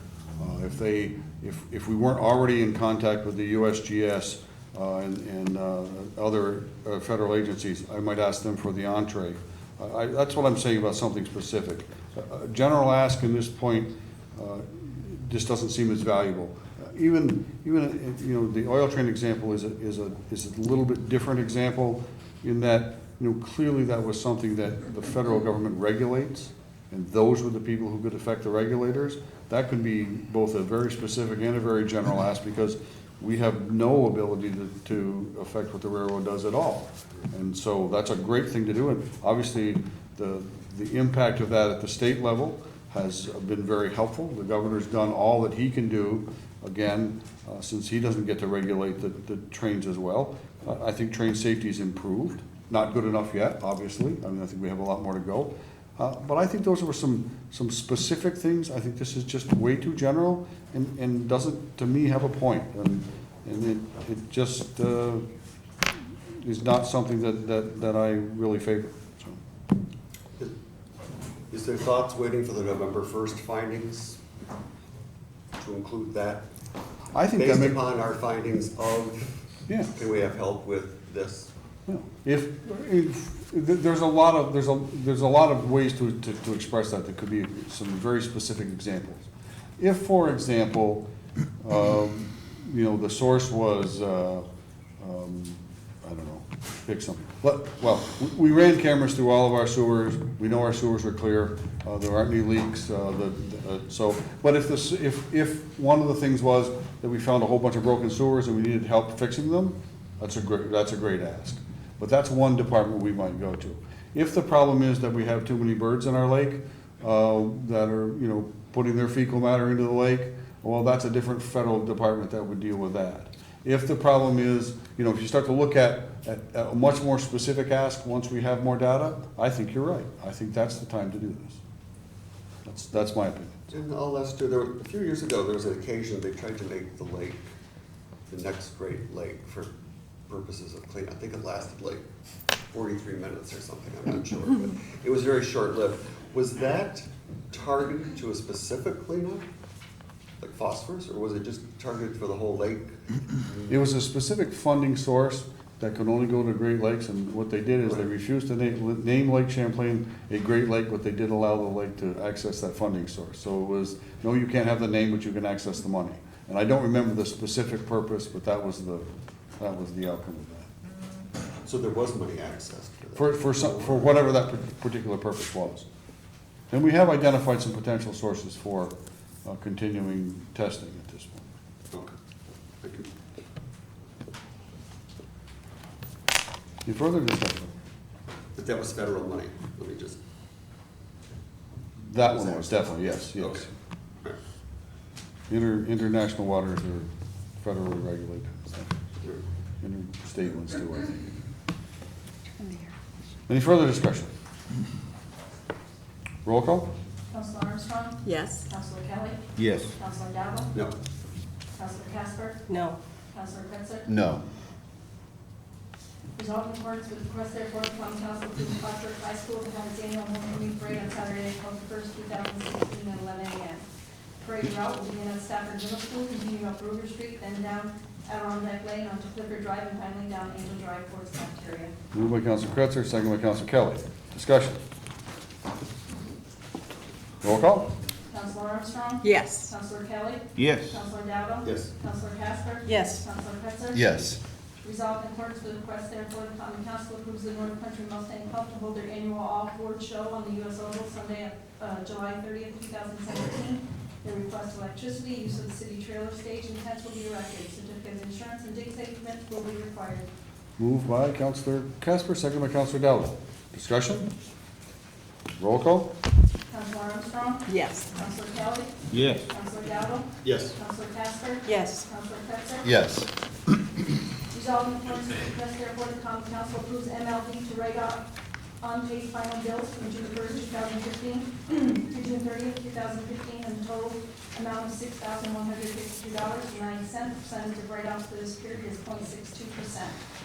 Uh, If they, if, if we weren't already in contact with the USGS uh, and, and uh, other uh, federal agencies, I might ask them for the entree. I- I, that's what I'm saying about something specific. A- a General ask in this point uh, just doesn't seem as valuable. Uh, Even, even, uh, you know, the oil train example is a, is a, is a little bit different example in that, you know, clearly that was something that the federal government regulates, and those were the people who could affect the regulators. That could be both a very specific and a very general ask, because we have no ability to, to affect what the railroad does at all. And so that's a great thing to do, and obviously, the, the impact of that at the state level has been very helpful. The governor's done all that he can do, again, uh, since he doesn't get to regulate the, the trains as well. Uh, I- I think train safety's improved, not good enough yet, obviously, I mean, I think we have a lot more to go. Uh, But I think those were some, some specific things, I think this is just way too general and, and doesn't, to me, have a point. And, and it, it just uh, is not something that, that, that I really favor, so. Is there thoughts waiting for the November first findings to include that? I think that Based makes. upon our findings of, Yeah, can we have help with this? yeah. If, if, th- there's a lot of, there's a, there's a lot of ways to, to, to express that, there could be some very specific examples. If, for example, um, you know, the source was, uh, um, I don't know, pick something. But, well, we- we ran cameras through all of our sewers, we know our sewers are clear, uh, there aren't any leaks, uh, the, the- uh, so, but if this, if, if one of the things was that we found a whole bunch of broken sewers and we needed help fixing them, that's a great, that's a great ask. But that's one department we might go to. If the problem is that we have too many birds in our lake, uh, that are, you know, putting their fecal matter into the lake, well, that's a different federal department that would deal with that. If the problem is, you know, if you start to look at, at at a much more specific ask, once we have more data, I think you're right. I think that's the time to do this. That's, that's my opinion. And all that's true, there, were- a few years ago, there was an occasion they tried to make the lake, the next great lake for purposes of clean, I think it lasted like forty-three minutes or something, I'm not sure, but it was very short-lived. Was that targeted to a specific cleanup, like phosphorus, or was it just targeted for the whole lake? It was a specific funding source that could only go to Great Lakes, and what they did is they refused to name, name Lake Champlain a Great Lake, but they did allow the lake to access that funding source. So it was, no, you can't have the name, but you can access the money. And I don't remember the specific purpose, but that was the, that was the outcome of that. So there was money accessed for that? For, for some, for whatever that par- particular purpose was. And we have identified some potential sources for uh, continuing testing at this point. Okay. Thank you. Any further discussion? But that was federal money, let me just, That one was definitely, yes, yes. okay. All right. Inter, international waters are federally regulated, so All right. interstate ones too, I think. Any further discussion? Roll call? Counselor Armstrong? Yes. Counselor Kelly? Yes. Counselor Dowdell? No, Counselor Casper? No. Counselor Cretzer? No. Resolved in accordance with the request therefore of common council to the Foxborough High School to have its annual homecoming parade on Saturday, April first, two thousand sixteen, at eleven AM. Parade route will begin at Stafford Middle School, continue up Ruger Street, then down Adirondack Lane onto Clifford Drive, and finally down Angel Drive towards cafeteria. Moved by Counsel Kretzer, second by Counsel Kelly. Discussion? Roll call? Counselor Armstrong? Yes. Counselor Kelly? Yes. Counselor Dowdell? Yes. Counselor Casper? Yes. Counselor Cretzer? Yes. Resolved in accordance with the request therefore, the common council approves the North Country Mustang Club to hold their annual off-board show on the US Oval Sunday, uh, July thirtieth, two thousand seventeen. They request electricity, use of the city trailer stage, and tents will be erected. Certificate of insurance and dig statement will be required. Moved by Counselor Casper, second by Counselor Dowdell. Discussion? Roll call? Counselor Armstrong? Yes. Counselor Kelly? Yes. Counselor Dowdell? yes, Counselor Casper? Yes. Counselor Cretzer? Yes. Resolved in accordance with the request therefore, the common council approves MLD to write off unpaid final bills from June first, two thousand fifteen, to June thirtieth, two thousand fifteen, and total amount of six thousand one hundred fifty-two dollars and ninety cents. Percentage of write-offs for this period is 0.62 percent.